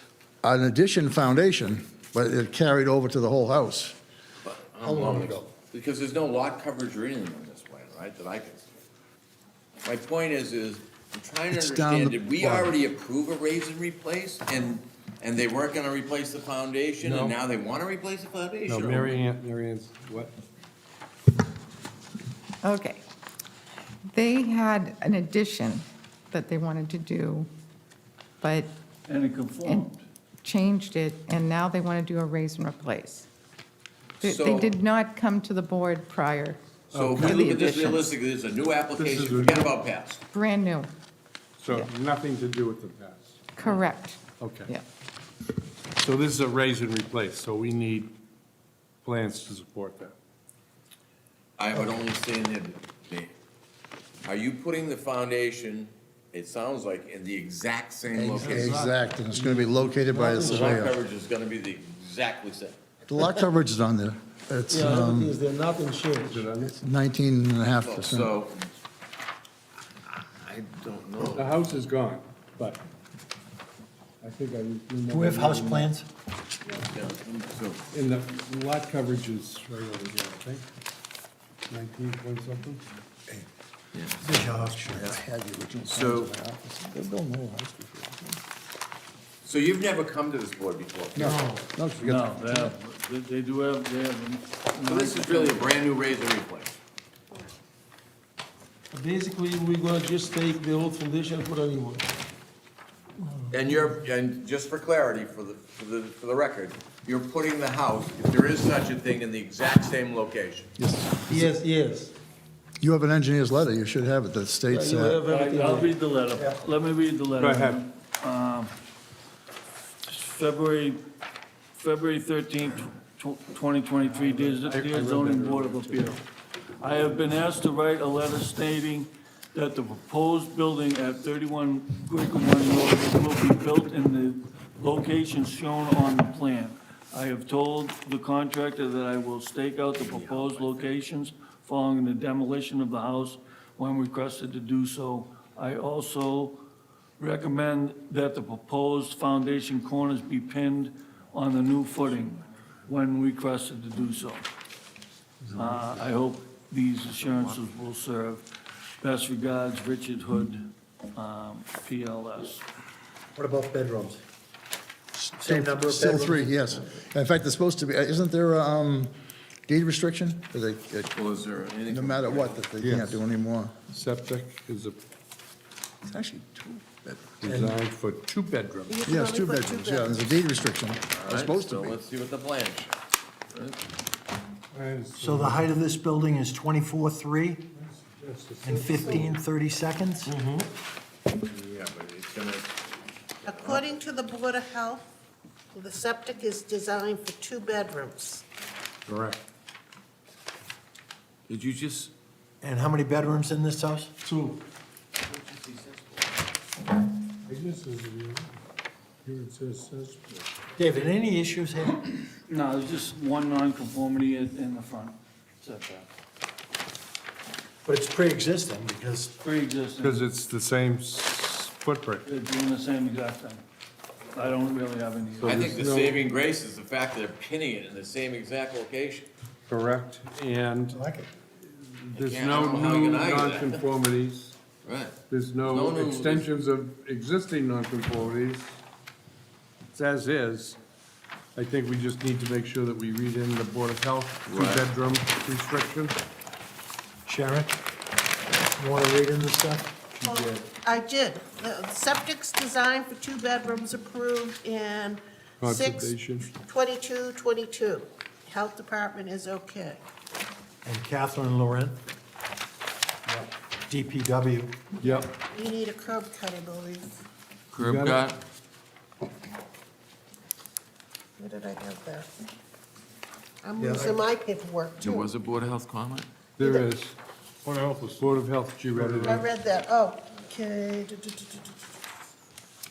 an addition foundation, but it carried over to the whole house. How long ago? Because there's no lot coverage or anything on this plan, right, that I can see. My point is, is I'm trying to It's down understand, the did we bottom. already approve a raise and replace? And, and they weren't gonna replace the foundation, No. and now they wanna replace the No, foundation? or- Mary Ann, Mary Ann's, what? Okay. They had an addition that they wanted to do, but And it conformed. changed it, and now they want to do a raise and replace. They- They So- did not come to the board prior, So if Okay. we look at this Addition. realistically, it's a new application, oh, This is a- forget about past. brand new, So nothing to do with the past. correct. Okay. Yeah. So this is a raise and replace, so we need plans to support that. I would only say that, the- are you putting the foundation, it sounds like, in the exact same location? Exact, and it's gonna be located by the The lot surveyor. coverage is gonna be the exactly same. The lot coverage is on there. It's Yeah, um, everything is there, nothing changed. The 19 and a half percent. So, I don't know. house is gone, but I think I. remember- Do we have house plans? Oh, Yeah, so, And the lot coverage is right over here, I think. Nineteen point something? So- So you've never come to this board before? No, no, forget No, that. they have, they- they do have, they have. So this is really a brand-new raise and replace. Basically, we're gonna just take the old foundation and put a new one. And you're, and just for clarity, for the, for the, for the record, you're putting the house, if there is such a thing, in the exact same location. Yes. Yes, yes. You have an engineer's letter, you should have it, that states You that. have everything I'll there. read the letter. Let me read the letter. Go ahead. Um, February, February thirteenth, twenty twenty-three, dear dear zoning board of appeal. I have been asked to write a letter stating that the proposed building at thirty-one Quaker North will be built in the locations shown on the plan. I have told the contractor that I will stake out the proposed locations following the demolition of the house when requested to do so. I also recommend that the proposed foundation corners be pinned on the new footing when requested to do so. Uh, I hope these assurances will serve. Best regards, Richard Hood, um, PLS. What about bedrooms? Still- number of Still bedrooms? three, yes. In fact, it's supposed to be, uh, isn't there a um, deed restriction? That they- that Well, is there anything? No matter what, that they can't do anymore. Septic is a- It's actually two. designed for two bedrooms. Yes, two bedrooms, yeah, there's a deed restriction, All it's right, supposed to so be. Let's see what the plan is. So the height of this building is twenty-four, three and fifteen, thirty seconds? Yeah, but it's gonna, According to the Board of Health, the septic is designed for two bedrooms. Correct. did you just? And how many bedrooms in this house? Two. I guess it's, here it says, says. David, any issues here? No, there's just one nonconformity in in the front setback, But it's pre-existing because pre-existing. Because it's the same s- footprint. They're doing the same exact thing. I don't really have any. I think the no- saving grace is the fact that they're pinning it in the same exact location. Correct, and I like it. there's Yeah, I no don't know how you new can argue that. nonconformities, Right. there's No, no, no there's- extensions of existing nonconformities. It's as is. I think we just need to make sure that we read in the Board of Health Right. two-bedroom restriction. Sharon, you wanna read in this stuff? Well, I did. The septic's designed for two bedrooms approved in six, Conservation. twenty-two, twenty-two. Health Department is okay. And Catherine Laurent? DPW. Yep. You need a curb cut, I believe. Curb got cut, What did I have there? I'm losing my paperwork, there too. was a Board of Health comment? There is. Board of Health. Board of Health, you read it I in. read that, oh, okay. Du- du- du- du- du- du.